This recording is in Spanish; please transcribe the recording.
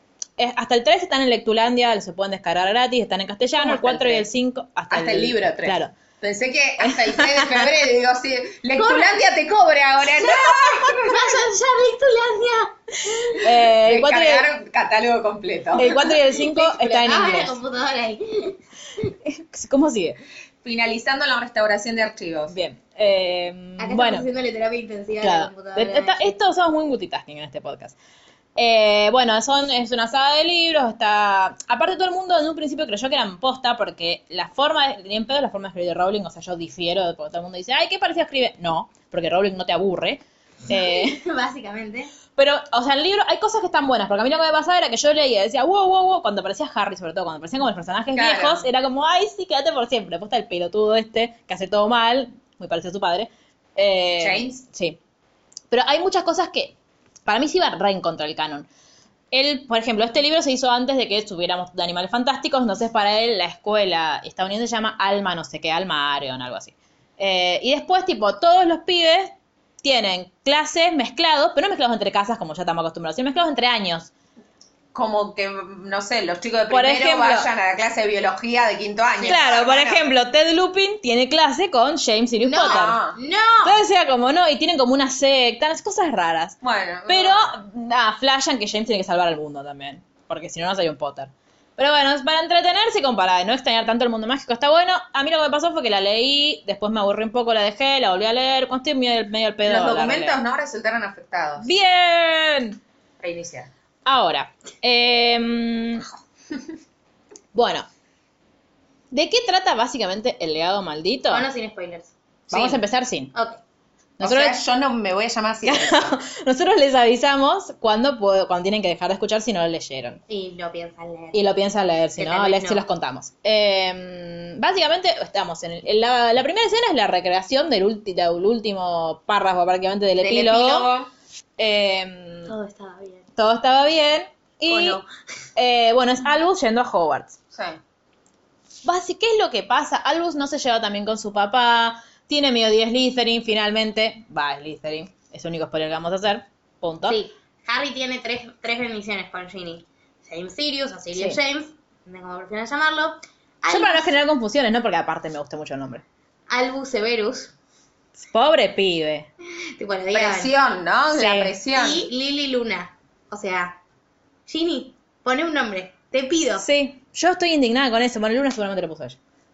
eh, hasta el 3 están en Lectulandia, se pueden descargar gratis, están en castellano, ¿Cómo el hasta el 4 y el tres? 5 hasta, Hasta el libro 3. Claro. Pensé que hasta el 3 de febrero, digo, sí, Lectulandia te cobra ahora, ¡Vayan ya a Lictulandia! Eh, ¿no? el, 4 y el, Descargar catálogo completo. Ah, el 4 y el 5 están en Explotaba la inglés. computadora ahí. ¿Cómo sigue? Finalizando la restauración de archivos. Bien. eh, Acá estamos bueno. haciéndole terapia intensiva a la Claro. computadora. De- esta- esto somos muy multitasking en este podcast. Eh, bueno, son, es una saga de libros, está... Aparte todo el mundo en un principio creyó que eran posta porque la forma, de, ni en pedo la forma de escribir de Rowling, o sea, yo difiero de porque todo el mundo dice, ay, qué parecido escribe. No, porque Rowling no te aburre. Eh, Básicamente. pero, o sea, el libro, hay cosas que están buenas, porque a mí lo que me pasaba era que yo leía y decía, wow, wow, wow, cuando aparecía Harry, sobre todo, cuando aparecían como los personajes Claro. viejos, era como, ay, sí, quédate por siempre. Posta el pelotudo este, que hace todo mal, muy parecido a su padre. Eh, James. Sí. Pero hay muchas cosas que, para mí, sí van re en contra del canon. Él, por ejemplo, este libro se hizo antes de que subiéramos de Animales Fantásticos, entonces para él la escuela estadounidense se llama Alma, no sé qué, Alma Areon, algo así. Eh, y después, tipo, todos los pibes tienen clases mezclados, pero no mezclados entre casas, como ya estamos acostumbrados, sino mezclados entre años. Como que, no sé, los chicos de Por primero ejemplo- vayan a la clase de biología de quinto año. Claro, por Bueno, ejemplo, Ted Lupin tiene clase con James Sirius No. Potter. ¡No! Entonces era como, no, y tienen como una secta, unas cosas raras. Bueno. Pero, nada, flashan que James tiene que salvar al mundo también. Porque si no, no sería un Potter. Pero bueno, es para entretenerse y comparar, no extrañar tanto el mundo mágico está bueno. A mí lo que me pasó fue que la leí, después me aburrí un poco, la dejé, la volví a leer. Cuando estoy medio, medio al pedo. Los la documentos releo. no resultaron afectados. ¡Bien! Reiniciar. Ahora, em, bueno, ¿de qué trata básicamente el legado maldito? Ah, Bueno, sin spoilers. Vamos sí. a empezar sin. Ok. Nosotros, O sea, yo no me voy a llamar así. nosotros les avisamos cuando, puedo- cuando tienen que dejar de escuchar si no lo leyeron. Y lo piensan leer. Y lo piensa leer, si Que no, tal vez les, se no. los contamos. Eh, básicamente, estamos en, el- en la, la primera escena es la recreación del, ulti- del último párrafo prácticamente del, Del epílogo. epílogo. Eh, Todo estaba bien. todo estaba bien. Y O no. eh, bueno, es Albus yendo a Hogwarts. Sí. Basi- ¿Qué es lo que pasa? Albus no se lleva también con su papá, tiene medio 10 Slytherin, finalmente va a Slytherin. Es el único spoiler que vamos a hacer. Punto. Sí, Harry tiene tres, tres bendiciones con Ginny. James Sirius, o Sirius Sí. James, no sé cómo prefieran llamarlo. Yo para no Albus, generar confusiones, ¿no? Porque aparte me gusta mucho el nombre. Albus Severus, Pobre pibe. tipo lo odiaban. Presión, ¿no? Sí. La presión. Y Lily Luna. O sea, Ginny, pone un nombre, te pido. Sí, Sí, yo estoy indignada con eso. Bueno, Luna seguramente lo puso ella.